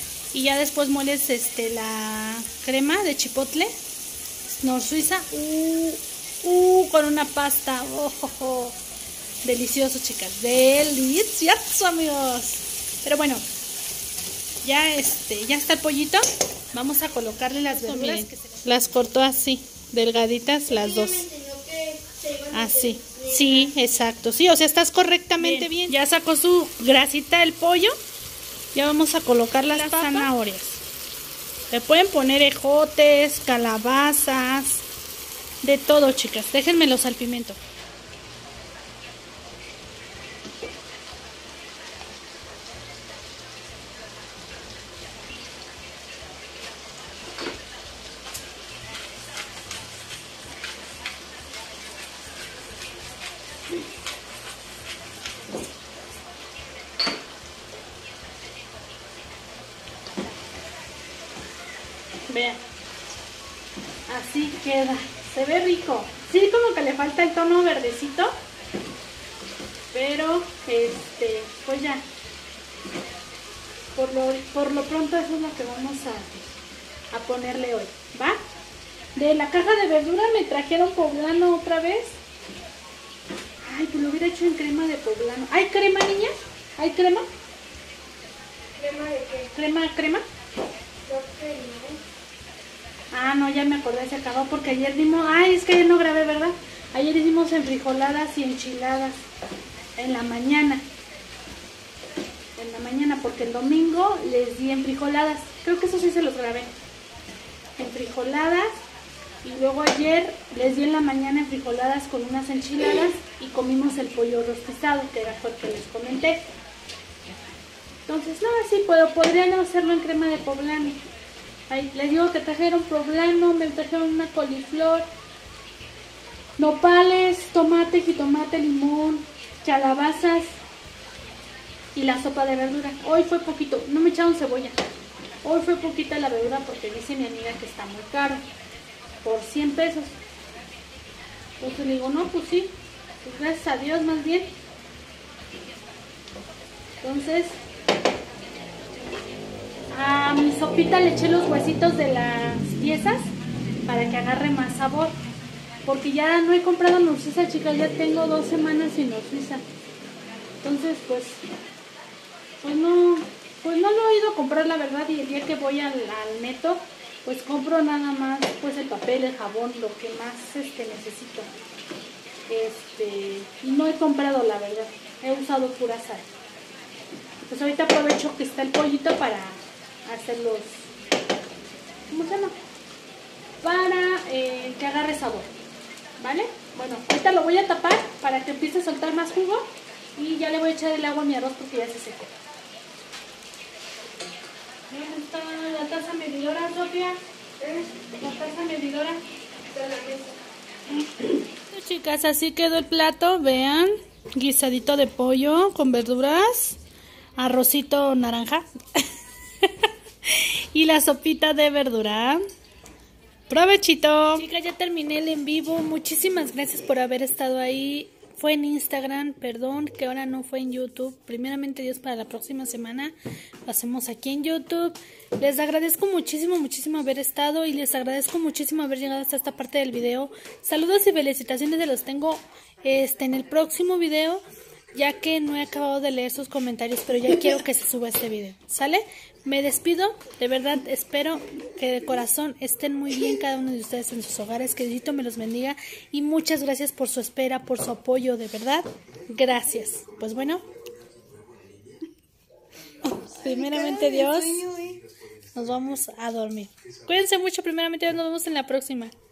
Y ya después mueles este, la crema de chipotle, nor suiza, uh, uh, con una pasta, oh, oh, oh. delicioso chicas, delicioso amigos. Pero bueno, ya este ya está el pollito vamos a colocarle las verduras las cortó así delgaditas las dos. así sí. exacto. Sí o sea estás correctamente bien, ya sacó su grasita el pollo. Ya vamos a colocar las, zanahorias. Le pueden poner ejotes calabazas de todo chicas. Déjenmelos al pimiento tono verdecito. Pero, este, pues ya. Por lo, por lo pronto eso es lo que vamos a, a ponerle hoy. ¿Va? De la caja de verdura me trajeron poblano otra vez. Ay, pues lo hubiera hecho en crema de poblano. ¿Hay crema, niña? ¿Hay crema? ¿Crema de qué? ¿Crema, crema? Ah, no, ya me acordé, se acabó porque ayer dimos... Ay, es que ayer no grabé, ¿verdad? Ayer hicimos enfrijoladas y enchiladas en la mañana. En la mañana, porque el domingo les di enfrijoladas. Creo que eso sí se los grabé. Enfrijoladas. Y luego ayer les di en la mañana enfrijoladas con unas enchiladas y comimos el pollo rostizado, que era el que les comenté. Entonces, no, sí puedo, podrían hacerlo en crema de poblano. Ahí, les digo que trajeron poblano, me trajeron una coliflor, nopales, tomate, jitomate, limón, calabazas y la sopa de verdura. Hoy fue poquito, no me echaron cebolla. Hoy fue poquita la verdura porque dice mi amiga que está muy caro, por 100 pesos. Entonces le digo, no, pues sí, pues gracias a Dios más bien. Entonces, a mi sopita le eché los huesitos de las piezas para que agarre más sabor. Porque ya no he comprado norcisa, chicas, ya tengo dos semanas sin norcisa. Entonces, pues, pues no, pues no lo he ido a comprar la verdad y el día que voy al, al neto, pues compro nada más pues el papel, el jabón, lo que más este, necesito. Este, no he comprado la verdad, he usado pura sal. Pues ahorita aprovecho que está el pollito para hacer los, ¿cómo se llama? Para eh, que agarre sabor, ¿vale? Bueno, ahorita lo voy a tapar para que empiece a soltar más jugo y ya le voy a echar el agua a mi arroz porque ya se secó. ¿Dónde está la taza medidora, Sofía? La taza medidora. Chicas, así quedó el plato, vean, guisadito de pollo con verduras, arrocito naranja. y la sopita de verdura. Provechito. Chicas, ya terminé el en vivo. Muchísimas gracias por haber estado ahí. Fue en Instagram, perdón que ahora no fue en YouTube. Primeramente Dios para la próxima semana lo hacemos aquí en YouTube. Les agradezco muchísimo, muchísimo haber estado y les agradezco muchísimo haber llegado hasta esta parte del video. Saludos y felicitaciones de los tengo este en el próximo video ya que no he acabado de leer sus comentarios, pero ya quiero que se suba este video. ¿Sale? Me despido, de verdad espero que de corazón estén muy bien cada uno de ustedes en sus hogares, que Diosito me los bendiga y muchas gracias por su espera, por su apoyo, de verdad, gracias. Pues bueno, primeramente Dios, nos vamos a dormir. Cuídense mucho, primeramente Dios, nos vemos en la próxima.